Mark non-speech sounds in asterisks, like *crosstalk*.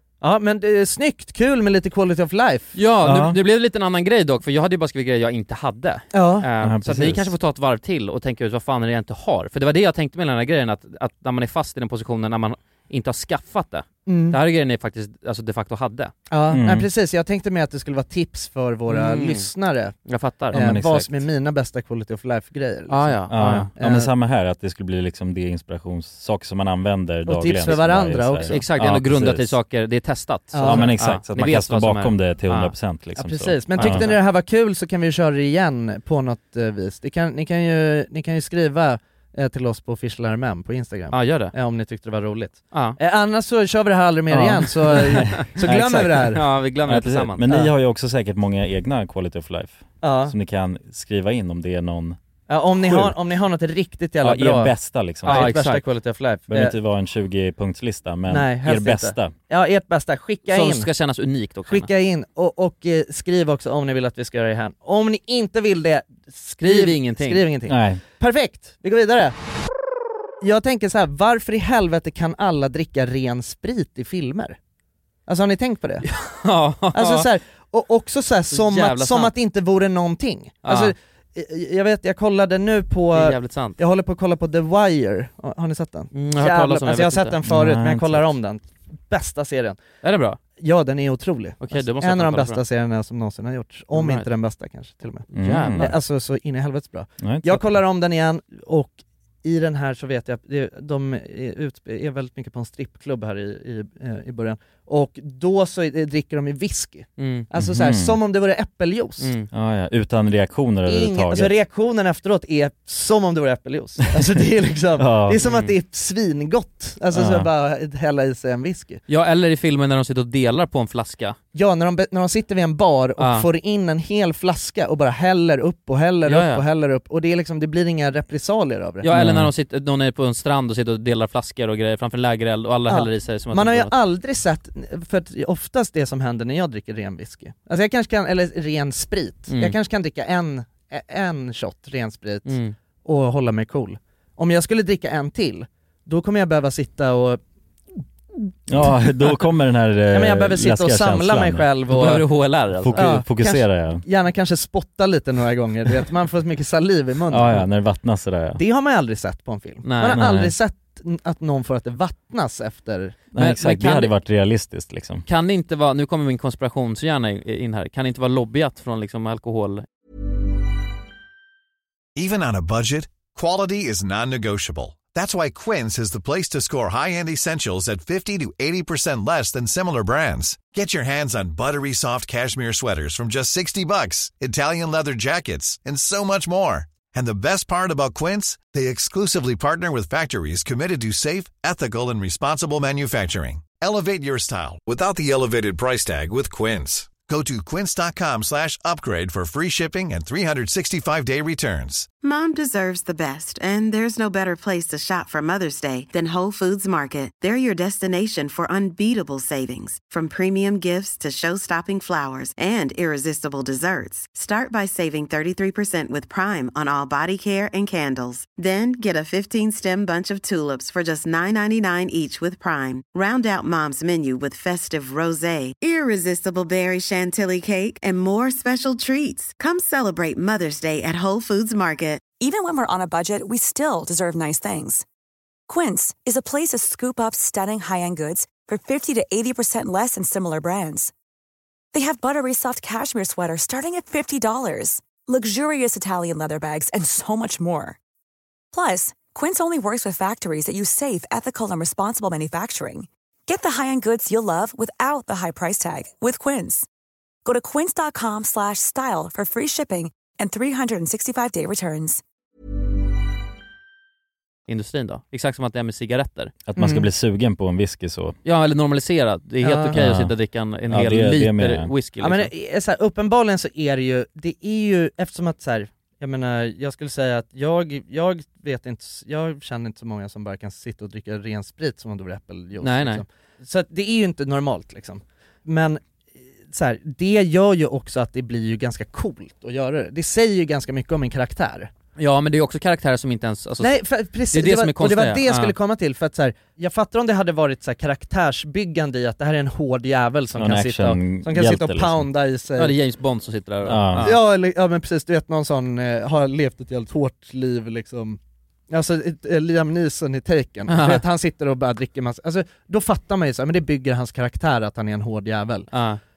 Ja men det är snyggt, kul med lite quality of life. Ja, Nu, nu blev det lite en annan grej dock, för jag hade ju bara skrivit grejer jag inte hade. Ja. Eh, Ja, så att precis. ni kanske får ta ett varv till och tänka ut vad fan är det jag inte har? För det var det jag tänkte med den här grejen, att, att när man är fast i den positionen när man inte har skaffat det. Mm. Det här är grejen ni faktiskt alltså, de facto hade. Ja, Mm. nej, precis. Jag tänkte med att det skulle vara tips för våra Mm. lyssnare. Jag fattar. Ja, men Eh, vad exakt. som är mina bästa quality of life-grejer. liksom. Ah, ja. Ja, Eh, men samma här, att det skulle bli liksom det inspirationssaker som man använder dagligen. tips för som bara är varandra så här- också. Exakt, Ja, ändå grundat i precis. saker, det är testat. Ja. Ja, men exakt, så att ni man kan vet stå vad som bakom är. det till 100% liksom. Ja, så. precis, men tyckte Ja. ni det här var kul så kan vi ju köra det igen på något eh, vis. Det kan, ni, kan ju, ni kan ju skriva eh, till oss på fishlärmän på Instagram. Ah, Ja, gör det. Eh, om ni tyckte det var roligt. Ja. Eh, annars så kör vi det här aldrig mer Ja. igen, så, *laughs* så Ja, glömmer exakt. vi det här. Ja, precis. Men ni har ju också säkert många egna quality of life Ja. som ni kan skriva in om det är någon Ja, om, ni sjuk. har, om ni har något riktigt jävla ja, bra. er bästa liksom. Ja, ert bästa quality of life. Behöver Eh, typ- inte vara en 20-punktslista men Nej, er helst bästa. Inte. Ja, ert bästa. Skicka Som in. ska kännas unikt också. Skicka in och, och eh, skriv också om ni vill att vi ska göra det här. Om ni inte vill det, skriv, Skriv ingenting. Skriv ingenting. Nej. Perfekt, vi går vidare. Jag tänker så här, varför i helvete kan alla dricka ren sprit i filmer? Alltså har ni tänkt på det? *laughs* Ja. Alltså så här, och också så här, Så som, jävla att, som sant. att det inte vore någonting. Alltså, jag vet, jag kollade nu på... Det är jävligt sant. Jag håller på att kolla på The Wire, har har ni sett den? Mm, jag har hört talas om den, alltså jag jag har vet sett inte. den förut Nej, men jag inte kollar sett. om den. Bästa serien. Är det bra? Ja den är otrolig. Alltså, Okej, då måste jag en av ta de och kolla på bästa den. serierna som någonsin har gjorts, om Right. inte den bästa kanske till och med. Mm. Jävlar. Alltså så in i helvetes bra. Nej, inte jag sett kollar om den igen och i den här så vet jag, att det- de är, ut, är väldigt mycket på en strippklubb här i, i, eh, i början, och då så är- dricker de ju whisky. Mm. Alltså så här, Mhm. som om det vore äppeljuice. Ja, ja. Utan reaktioner Ingen, överhuvudtaget. alltså reaktionen efteråt är som om det vore *laughs* äppeljuice. Alltså det är liksom, Ja. det är som att det är svingott. Alltså så Ja. bara hälla i sig en whisky. Ja, eller i filmen när de sitter och delar på en flaska. Ja, när de, be- när de sitter vid en bar och Ja. får in en hel flaska och bara häller upp och häller Ja, upp ja. och häller upp och det är liksom, det blir inga repressalier av det. Ja, eller när de sitter, någon är på en strand och sitter och delar flaskor och grejer framför en lägereld och alla Ja. häller i sig som att Man det har ju var- aldrig sett, för att oftast det som händer när jag dricker ren whisky, alltså jag kanske kan, eller ren sprit, Mm. jag kanske kan dricka en, en shot ren sprit Mm. och hålla mig cool. Om jag skulle dricka en till, då kommer jag behöva sitta och Ja, då *laughs* kommer den här eh, Ja, men jag behöver sitta och läskiga samla känslan. mig själv och... Alltså. Foku- fokusera ja. kanske, Gärna kanske spotta lite några gånger, du vet, man får så mycket saliv i munnen. Ja, ja, när det vattnas sådär ja. Det har man ju aldrig sett på en film. Nej, man har nej. aldrig sett n- att någon får att det vattnas efter... Nej, exakt, det kan hade det- varit realistiskt liksom. Kan det inte vara, nu kommer min konspirationshjärna in här, kan det inte vara lobbyat från liksom alkohol... Even on a budget, quality is non-negotiable. That's why Quince is the place to score high-end essentials at 50 to 80% less than similar brands. Get your hands on buttery soft cashmere sweaters from just 60 bucks, Italian leather jackets, and so much more. And the best part about Quince, they exclusively partner with factories committed to safe, ethical, and responsible manufacturing. Elevate your style without the elevated price tag with Quince. Go to quince.com slash upgrade for free shipping and 365-day returns. Mom deserves the best, and there's no better place to shop for Mother's Day than Whole Foods Market. They're your destination for unbeatable savings, from premium gifts to show-stopping flowers and irresistible desserts. Start by saving 33% with Prime on all body care and candles. Then get a 15-stem bunch of tulips for just $9.99 each with Prime. Round out Mom's menu with festive rosé, irresistible berry chantilly cake, and more special treats. Come celebrate Mother's Day at Whole Foods Market. Even when we're on a budget, we still deserve nice things. Quince is a place to scoop up stunning high-end goods for 50 to 80% less than similar brands. They have buttery soft cashmere sweaters starting at $50, luxurious Italian leather bags, and so much more. Plus, Quince only works with factories that use safe, ethical, and responsible manufacturing. Get the high-end goods you'll love without the high price tag with Quince. Go to quince.com slash style for free shipping and 365-day returns. industrin då? Exakt som att det är med cigaretter. Att man ska bli sugen på en whisky så. Ja, eller normaliserat. Det är helt Ja. okej att Ja. sitta och dricka en, en Ja, hel det- det liter menar jag. whisky Ah. Ja, liksom. men det är så här, uppenbarligen så är det ju, det är ju eftersom att så här, jag menar, jag skulle säga att jag, jag vet inte, s- jag känner inte så många som bara kan sitta och dricka ren sprit som om det vore äppeljuice. Nej, nej. liksom. Så att det är ju inte normalt liksom. Men eh, så här, det gör ju också att det blir ju ganska coolt att göra det. Det säger ju ganska mycket om en karaktär. Ja men det är också karaktärer som inte ens, alltså, Nej, för, precis, det är det, som är var, och det konstiga. var det jag skulle Ja. komma till, för att så här, jag fattar om det hade varit så här karaktärsbyggande i att det här är en hård jävel som En kan sitta och, som kan actionhjälte sitta och liksom. pounda i sig Ja det är James Bond som sitter där och, Ja, Ah. ja, eller, ja men precis, du vet någon sån eh, har levt ett jävligt hårt liv liksom Alltså ett- eh, Liam Neeson i Taken, Ja. du vet, han sitter och bara dricker massa, alltså då fattar man ju så här, men det bygger hans karaktär att han är en hård jävel Ja.